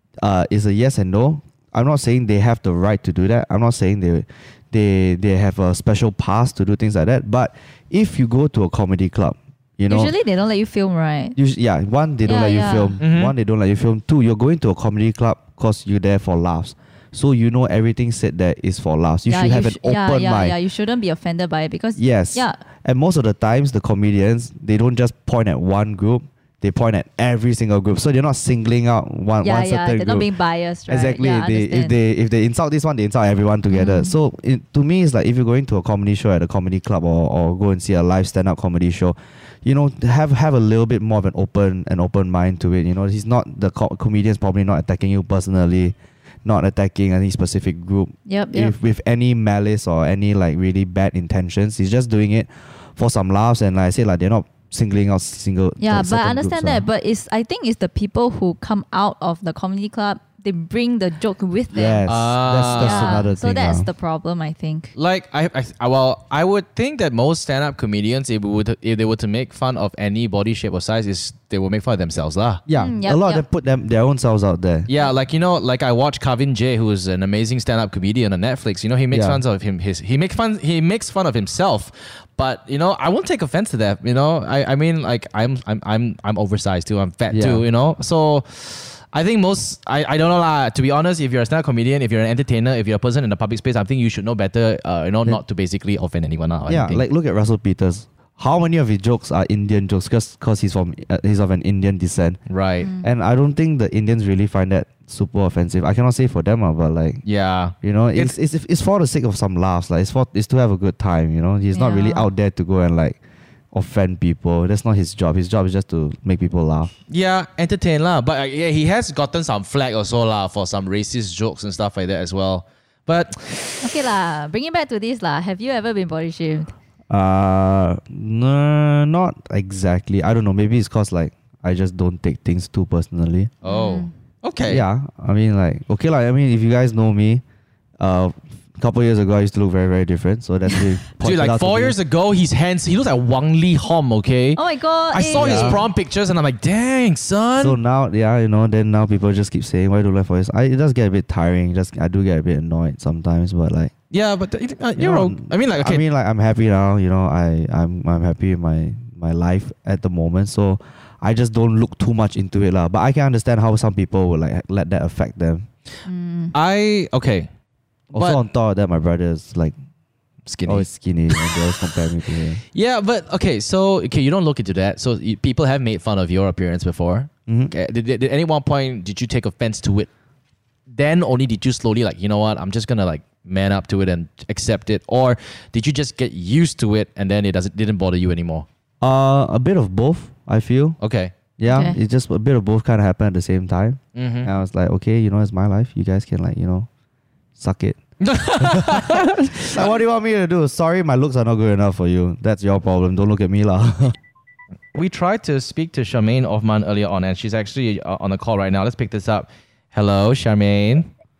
uh, is a yes and no. I'm not saying they have the right to do that. I'm not saying they, they, they have a special pass to do things like that. But if you go to a comedy club, you know, Usually they don't let you film, right? Usu yeah, one they don't Yeah, let you yeah. film. Mhm. One they don't let you film. Two, you're going to a comedy club because you're there for laughs. So you know everything said there is for laughs. You yeah, should have sh- an yeah, open yeah, mind. Yeah, you shouldn't be offended by it because Yes. Yeah. And most of the times, the comedians they don't just point at one group. They point at every single group. So they're not singling out one yeah, one yeah, certain they're group. not being biased, right? Exactly. Yeah, I they, if understand. they if they insult this one, they insult everyone together. Mhm. So it, to me, it's like if you're going to a comedy show at a comedy club or, or go and see a live stand up comedy show, you know, have have a little bit more of an open an open mind to it. You know, he's not the co- comedian's probably not attacking you personally, not attacking any specific group Yep, yep. if with any malice or any like really bad intentions. He's just doing it for some laughs and like I say, like they're not singling out single. Yeah, like, but I certain groups uh. understand or- that. But it's I think it's the people who come out of the comedy club, they bring the joke with them. yes, that's, that's Ah. yeah. another so thing. uh. that's now. the problem, I think. Like I, I- I well, I would think that most stand up comedians, if, we would, if they were to make fun of any body shape or size, is they will make fun of themselves lah. Yeah, Mm, a yep, lot of yep. them put them their own selves out there. Yeah, like you know, like I watch Kevin J, who is an amazing stand-up comedian on Netflix. You know, he makes Yeah. fun of him. His he makes fun he makes fun of himself. But you know, I won't take offense to that. You know, I, I mean, like I'm I'm I'm I'm oversized too. I'm fat Yeah. too. You know, so I think most I, I don't know lah. To be honest, if you're a stand-up comedian, if you're an entertainer, if you're a person in the public space, I think you should know better. Uh, you know, Yeah. not to basically offend anyone. lah or yeah, anything. like look at Russell Peters. How many of his jokes are Indian jokes? Just because he's from uh, he's of an Indian descent, right. Mm. and I don't think the Indians really find that super offensive. I cannot say for them, uh, but like Yeah. you know, It's- it's, it's it's for the sake of some laughs. Like it's for it's to have a good time. You know, he's not really Yeah. out there to go and like offend people. That's not his job. His job is just to make people laugh. Yeah, entertain lah. But uh, yeah, he has gotten some flack also lah for some racist jokes and stuff like that as well. But Okay lah, bring it back to this lah. Have you ever been body shamed? Uh, no, not exactly. I don't know. Maybe it's cause like I just don't take things too personally. oh, Mm. okay. Mm. Yeah, I mean, like, okay, like, I mean, if you guys know me, uh, couple years ago, I used to look very, very different. So that's really Dude, pointed out like to four me. years ago, he's hands. He looks like Wang Lee Hom. Okay. Oh my god. I saw eh. his Yeah. prom pictures and I'm like, dang son. So now, yeah, you know, then now people just keep saying, "Why do you like four years?" I it does get a bit tiring. Just I do get a bit annoyed sometimes, but like, yeah, but th- uh, you're. you know, o- I mean, like, okay, I mean, like, I'm happy now. You know, I I'm I'm happy with my my life at the moment. So. I just don't look too much into it, lah. But I can understand how some people would like let that affect them. Mm. I okay. Also, But- Oh. on top of that, my brother is like Skinny. always skinny, and they always compare me to him. yeah, but okay. So okay, you don't look into that. So you, people have made fun of your appearance before. Mhm. Okay. Eh, Did, did, at any one point did you take offense to it? Then only did you slowly like, you know what? I'm just gonna like man up to it and accept it, or did you just get used to it and then it doesn't didn't bother you anymore? Uh, a bit of both. I feel. Okay. Yeah, Okay. it just a bit of both kind of happened at the same time. And Mm-hmm. I was like, okay, you know, it's my life. You guys can like, you know, suck it. like, what do you want me to do? Sorry, my looks are not good enough for you. That's your problem. Don't look at me, lah. We tried to speak to Charmaine Offman earlier on, and she's actually uh, on the call right now. Let's pick this up. Hello, Charmaine.